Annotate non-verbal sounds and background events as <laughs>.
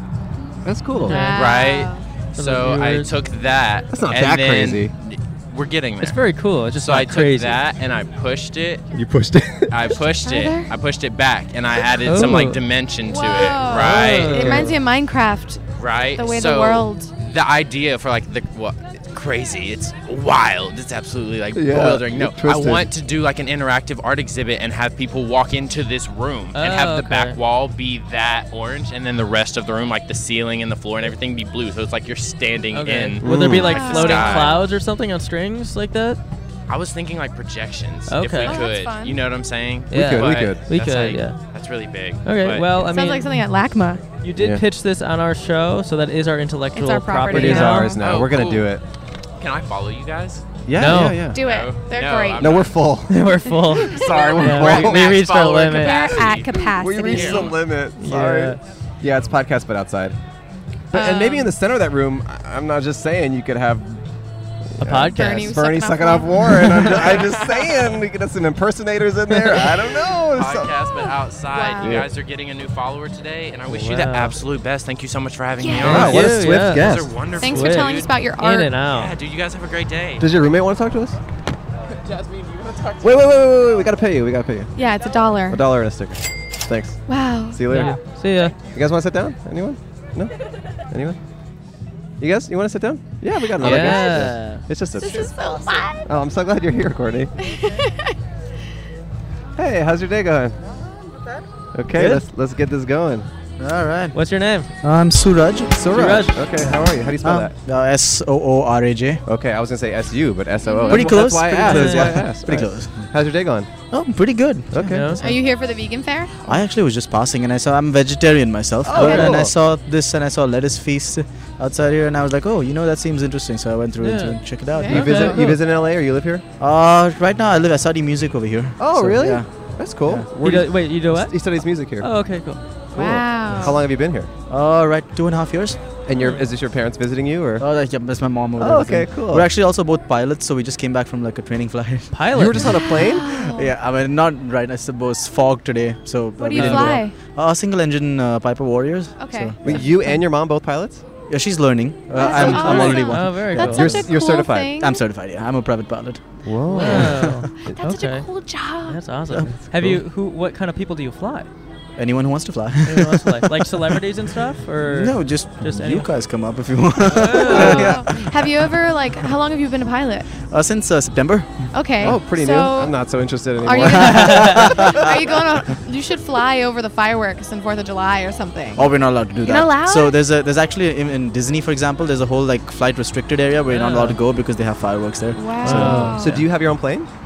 That's cool. Yeah. Right. For the So I viewers. took that. That's not and that then- crazy. We're getting there. It's very cool. It's just so not I took crazy. that and I pushed it. You pushed it. I pushed it. further? I pushed it back and I added some Oh. like dimension to it. Whoa. Right. It reminds me of Minecraft. Right. The way the so world- The idea for like the what it's crazy. It's wild. It's absolutely like Yeah, bewildering. No, you're I twisted. want to do like an interactive art exhibit and have people walk into this room and Oh, have the okay. back wall be that orange and then the rest of the room, like the ceiling and the floor and everything, be blue. So it's like you're standing Okay. in. Would there be like Wow. floating Sky. clouds or something on strings like that? I was thinking like projections if Okay. we Oh, that's could. fun. You know what I'm saying? We Yeah. could, we But could. We that's, could, like- yeah. That's really big. Okay. but- well, I Sounds mean, like something at LACMA. you did Yeah. pitch this on our show, so that is our intellectual It's our property. property It is now. ours now. Oh, We're gonna cool. do it. can I follow you guys? Yeah, No. yeah, yeah. Do it. No. They're No, great. I'm No, we're full. <laughs> We're full. Sorry, we're Yeah, full. we- we reached our follower limit. They're capacity. at capacity. We reached the limit. Sorry. Yeah. Yeah, it's podcast, but outside. But, and maybe Um, in the center of that room, I- I'm not just saying you could have a podcast. Bernie was Bernie sucking sucking off off Warren. I'm, just, <laughs> I'm just saying, we could have some impersonators in there. <laughs> I don't know. There's some- podcast, but outside. You Wow. guys are getting a new follower today, and I wish you the Wow. absolute best. Thank you so much for having me Yeah. on. Wow, what Yeah, a swift yeah. You guest. guys are wonderful. Thanks for telling us about your art. In and out. Yeah, dude, you guys have a great day. Does your roommate want to talk to us? Jasmine, you want to talk to wait, wait, wait, wait, wait. We got to pay you. We got to pay you. Yeah, it's a dollar. A dollar and a sticker. Thanks. Wow. See you later. See ya. You guys want to sit down? Anyone? No? Anyone? You guys, you want to sit down? Yeah, we got another guy. Yeah. It's just a. This is so fun. Oh, I'm so glad you're <laughs> here, Courtney. hey, how's your day going? Okay, Good. let's let's get this going. All right. What's your name? I'm Suraj. Suraj. Suraj. Okay, how are you? How do you spell that? Um, S O O R A J. Okay, I was gonna say S U, but S O O. Pretty That's- close, That's why I pretty close, asked. that's why I yeah. asked. Pretty All right. close. How's your day going? Oh, pretty good. Okay. No? Are you here for the vegan fair? I actually was just passing and I saw I'm vegetarian myself. Oh, but- And I cool. saw this and I saw lettuce feast outside here and I was like, oh, you know, that seems interesting. So I went through Yeah. it and check it out. Oh. Yeah. You Okay. visit you visit LA or you live here? Uh, right now I live, I study music over here. Oh, So, really? Yeah. That's cool. Yeah. You Where do, wait, you do what? He studies music here. Oh, okay, cool. Cool. Wow. How long have you been here? Uh, right, two and a half years. And your is this your parents visiting you or? Oh, that- yeah, that's my mom over Oh, there. with okay, me. cool. We're actually also both pilots, so we just came back from like a training <laughs> flight. Pilot. you were just on a plane? yeah, I mean, not right, I suppose, fog today. So, uh, What do we you didn't go fly? out. Uh, single engine uh, Piper Warriors. Okay. So, Wait, you and your mom both pilots? yeah, she's learning. Uh, That's I'm, I'm already awesome. one. Oh, very That's cool. You're such s- a you're cool certified. thing. I'm certified. Yeah, I'm a private pilot. Whoa. Wow. <laughs> That's such Okay. a cool job. That's awesome. Have you who? What kind of people do you fly? Anyone who wants to fly. Who else fly? <laughs> like celebrities and stuff, or no, just, Just you anyone. guys come up if you want. <laughs> Oh. Have you ever like? How long have you been a pilot? uh, since uh, September, Okay. Oh, pretty so new. I'm not so interested anymore. Are you, gonna, <laughs> are you going on? You should fly over the fireworks on Fourth of July or something. oh, we're not allowed to do You're not that. allowed? So there's a there's actually in, in Disney, for example, there's a whole like flight restricted area where you're not allowed to go because they have fireworks there. Wow. so do you have your own plane?